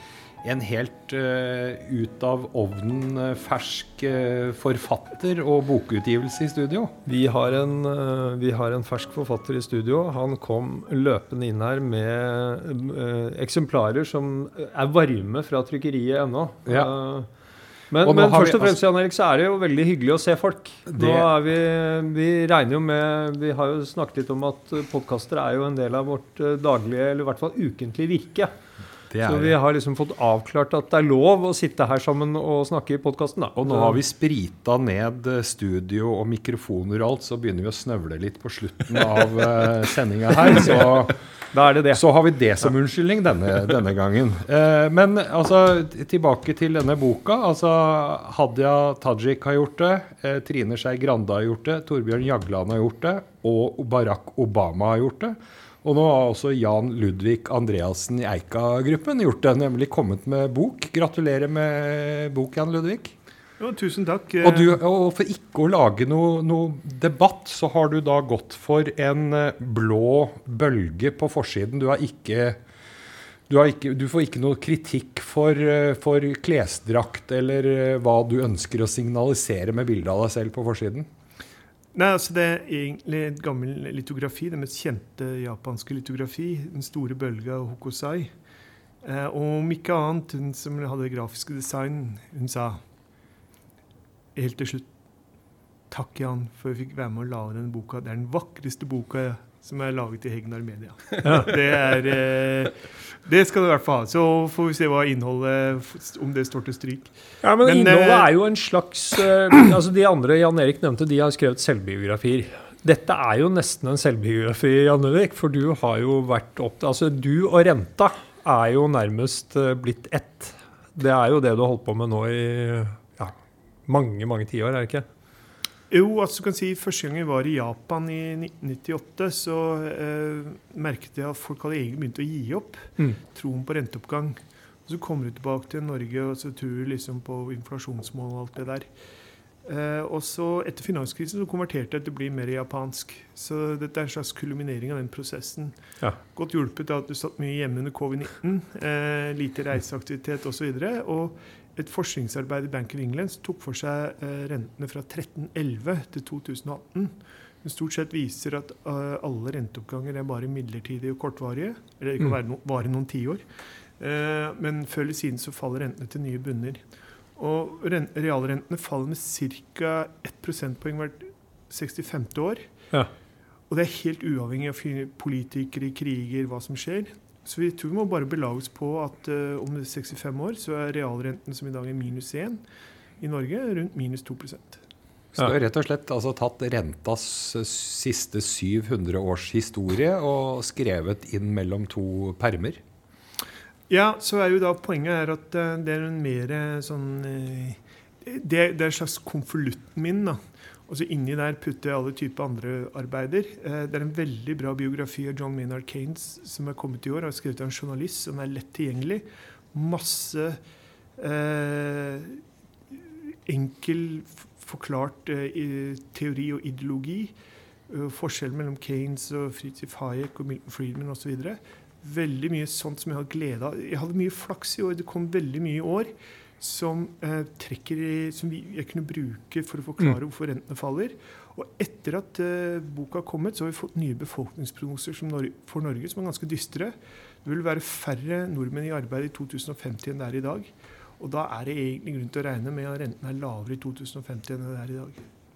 en helt uh, ut av ovnen fersk uh, forfatter og bokutgivelse i studio. Vi har, en, uh, vi har, en, fersk forfatter i studio. Han kom løpende inn her med eksemplarer som er varme fra trykkeriet ennå. Ja. Men, men først og fremst Jan Erik, så er det jo veldig hyggelig å se folk. Er vi, vi regner jo med Vi har jo snakket litt om at podkaster er jo en del av vårt eh, daglige, eller i hvert fall ukentlige virke. Så vi har liksom fått avklart at det er lov å sitte her sammen og snakke i podkasten. Og nå har vi sprita ned eh, studio og mikrofoner og alt, så begynner vi å snøvle litt på slutten av uh, sendinga her. Så er det det. Så har vi det som unnskyldning denne, denne gangen. Eh, men altså, tilbake til denne boka. Altså, Hadia Tajik har gjort det. Eh, Trine Skei Grande har gjort det. Torbjørn Jagland har gjort det. Og Barack Obama har gjort det. Og nå har også Jan Ludvig Andreassen i Eika-gruppen gjort det, nemlig kommet med bok. Gratulerer med bok, Jan Ludvig. Jo, tusen takk. Og, du, og, for ikke å lage noe, noe, debatt, så har du da gått for en eh, blå bølge på forsiden. Du har ikke du, ikke, du, får ikke noe kritikk for, eh, for, klesdrakt eller eh, hva du ønsker å signalisere med bildet av deg selv på forsiden? Nei, altså Det er egentlig et gammel litografi, det mest kjente japanske litografi. Den store bølga Hokosai. Eh, og om ikke annet, hun som hadde det grafiske design, hun sa helt til slutt Takk, Jan, for jeg fikk være med å lage denne boka. Det er den vakreste boka som er laget i Hegnar Media. Ja. Det, er, eh, det skal du i hvert fall ha. Så får vi se hva innholdet Om det står til stryk. Ja, Men, men innholdet eh, er jo en slags uh, altså De andre Jan Erik nevnte, de har skrevet selvbiografier. Dette er jo nesten en selvbiografi, Jan Erik, for du har jo vært opp Altså, du og renta er jo nærmest blitt ett. Det er jo det du har holdt på med nå i mange mange tiår, er det ikke? Jo, altså du kan si Første gang jeg var i Japan i 1998, så eh, merket jeg at folk hadde egentlig begynt å gi opp mm. troen på renteoppgang. Og Så kommer du tilbake til Norge og så tror du liksom på inflasjonsmål og alt det der. Eh, og så Etter finanskrisen så konverterte jeg til å bli mer japansk. Så dette er en slags kulminering av den prosessen. Ja. Godt hjulpet av at du satt mye hjemme under covid-19. Eh, lite reiseaktivitet osv. Og, så og et forskningsarbeid i Bank of England som tok for seg uh, rentene fra 1311 til 2018. Den stort sett viser at uh, alle renteoppganger er bare midlertidige og kortvarige. Eller det kan mm. være no vare noen tiår. Uh, men før eller siden så faller rentene til nye bunner. Og realrentene faller med ca. 1 prosentpoeng hvert 65. år. Ja. Og det er helt uavhengig av politikere, kriger, hva som skjer. Så vi tror vi må bare belage oss på at uh, om 65 år så er realrenten som i dag er minus 1 i Norge, rundt minus 2 så du har rett og slett altså, tatt rentas siste 700 års historie og skrevet inn mellom to permer? Ja, så er jo da poenget er at uh, det er en mer sånn det, det, er en slags konvolutten min. da, og så Inni der putter jeg alle typer andre arbeider. Eh, det er en veldig bra biografi av John Maynard Kanes som er kommet i år. Jeg har skrevet av en journalist som er lett tilgjengelig. Masse eh, enkel forklart eh, teori og ideologi. Uh, forskjellen mellom Kanes og Fritz Hayek og Milton Friedman osv. Veldig mye sånt som jeg har glede av. Jeg hadde mye flaks i år. Det kom veldig mye i år som, eh, trekker, som vi, jeg kunne bruke for å forklare mm. hvorfor rentene faller. Og etter at eh, boka har kommet, så har vi fått nye befolkningsprognoser Norge, for Norge som er ganske dystre. Det vil være færre nordmenn i arbeid i 2050 enn det er i dag. Og da er det egentlig grunn til å regne med at renten er lavere i 2050 enn det er i dag.